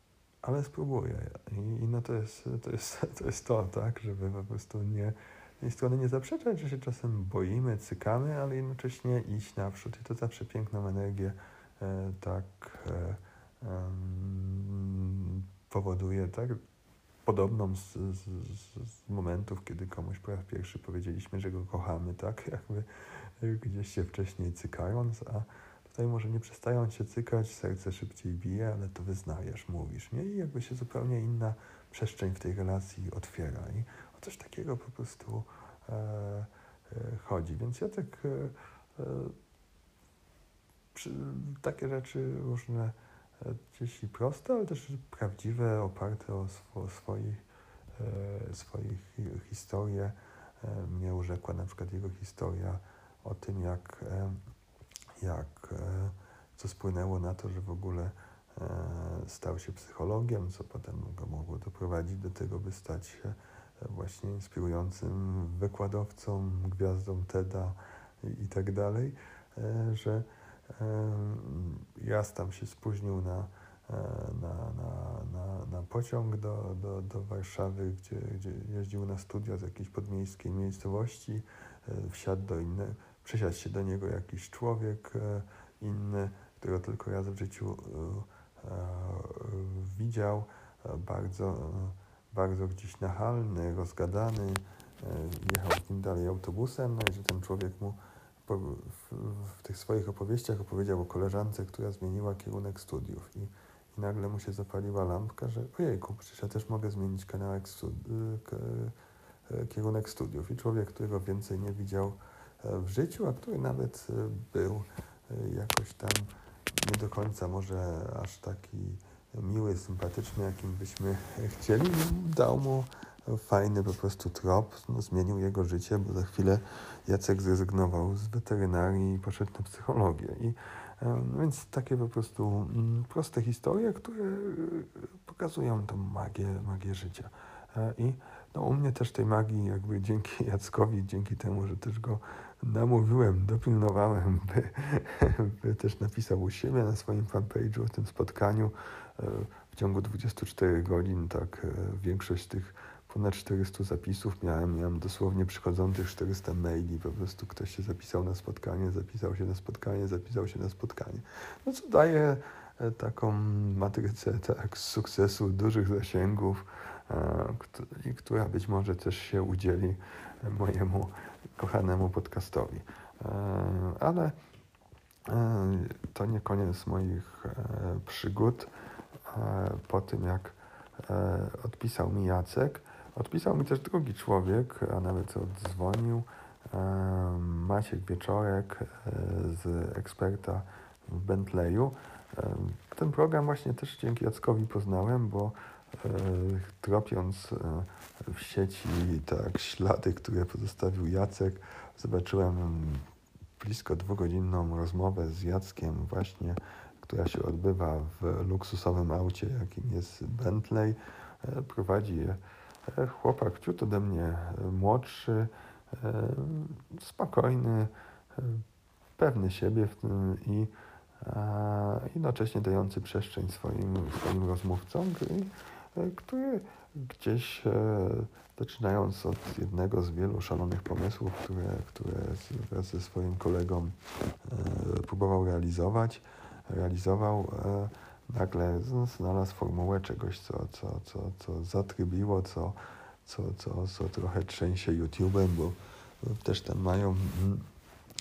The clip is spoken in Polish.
ale spróbuję. I, I, no to jest, to, jest, to jest to, tak, żeby po prostu nie, z strony nie zaprzeczać, że się czasem boimy, cykamy, ale jednocześnie iść naprzód. I to zawsze piękną energię e, tak e, powoduje, tak, podobną z, z, z, momentów, kiedy komuś po raz pierwszy powiedzieliśmy, że go kochamy, tak, jakby gdzieś się wcześniej cykając, a Tutaj może nie przestają się cykać, serce szybciej bije, ale to wyznajesz, mówisz, nie? I jakby się zupełnie inna przestrzeń w tej relacji otwiera. I o coś takiego po prostu e, e, chodzi. Więc ja tak e, e przy, takie rzeczy różne, e, gdzieś i proste, ale też prawdziwe, oparte o, swo, swoich, e, swoich historie. mnie urzekła na przykład jego historia o tym, jak jak, e, co spłynęło na to, że w ogóle e, stał się psychologiem, co potem go mogło doprowadzić do tego, by stać się e, właśnie inspirującym wykładowcą, gwiazdą TEDa i, tak dalej, że Jas tam się spóźnił na, na, na, na, na pociąg do, do, do Warszawy, gdzie, gdzie jeździł na studia z jakiejś podmiejskiej miejscowości, wsiadł do innej, przysiadł się do niego jakiś człowiek e, inny, którego tylko raz w życiu e, e, widział, bardzo, bardzo gdzieś nachalny, rozgadany, jechał z nim dalej autobusem, no i że ten człowiek mu w, tych swoich opowieściach opowiedział o koleżance, która zmieniła kierunek studiów. I, i nagle mu się zapaliła lampka, że ojejku, przecież ja też mogę zmienić kanałek kierunek studiów. I człowiek, którego więcej nie widział w życiu, a który nawet był jakoś tam nie do końca może aż taki miły, sympatyczny, jakim byśmy chcieli, dał mu fajny po prostu trop, no, zmienił jego życie, bo za chwilę Jacek zrezygnował z weterynarii i poszedł na psychologię. I, no więc takie po prostu mm, proste historie, które y, pokazują tą magię, magię życia. E, I no, u mnie też tej magii jakby dzięki Jackowi, dzięki temu, że też go namówiłem, dopilnowałem, by, by też napisał u siebie na swoim fanpage'u o tym spotkaniu. E, w ciągu 24 godzin, tak e, większość tych ponad 400 zapisów miałem, miałem dosłownie przychodzących 400 maili, po prostu ktoś się zapisał na spotkanie, zapisał się na spotkanie, zapisał się na spotkanie. No co daje e, taką matrycę tak, sukcesu, dużych zasięgów, i która być może też się udzieli mojemu kochanemu podcastowi. E, ale e, to nie koniec moich e, przygód. Po tym jak odpisał mi Jacek, odpisał mi też drugi człowiek, a nawet oddzwonił. Maciek Wieczorek z eksperta w Bentleyu. Ten program właśnie też dzięki Jackowi poznałem, bo tropiąc w sieci tak ślady, które pozostawił Jacek. Zobaczyłem blisko dwugodzinną rozmowę z Jackiem właśnie, która się odbywa w luksusowym aucie, jakim jest Bentley. E, prowadzi je e, chłopak ciut ode mnie e, młodszy, spokojny, pewny siebie w tym i jednocześnie dający przestrzeń swoim, swoim rozmówcom, który gdzieś e, zaczynając od jednego z wielu szalonych pomysłów, które, które wraz ze swoim kolegą e, próbował realizować, realizował, e, nagle znalazł formułę czegoś, co, co, co, co zatrybiło, co, co, co, co trochę trzęsie YouTube'em, bo też tam mają mm,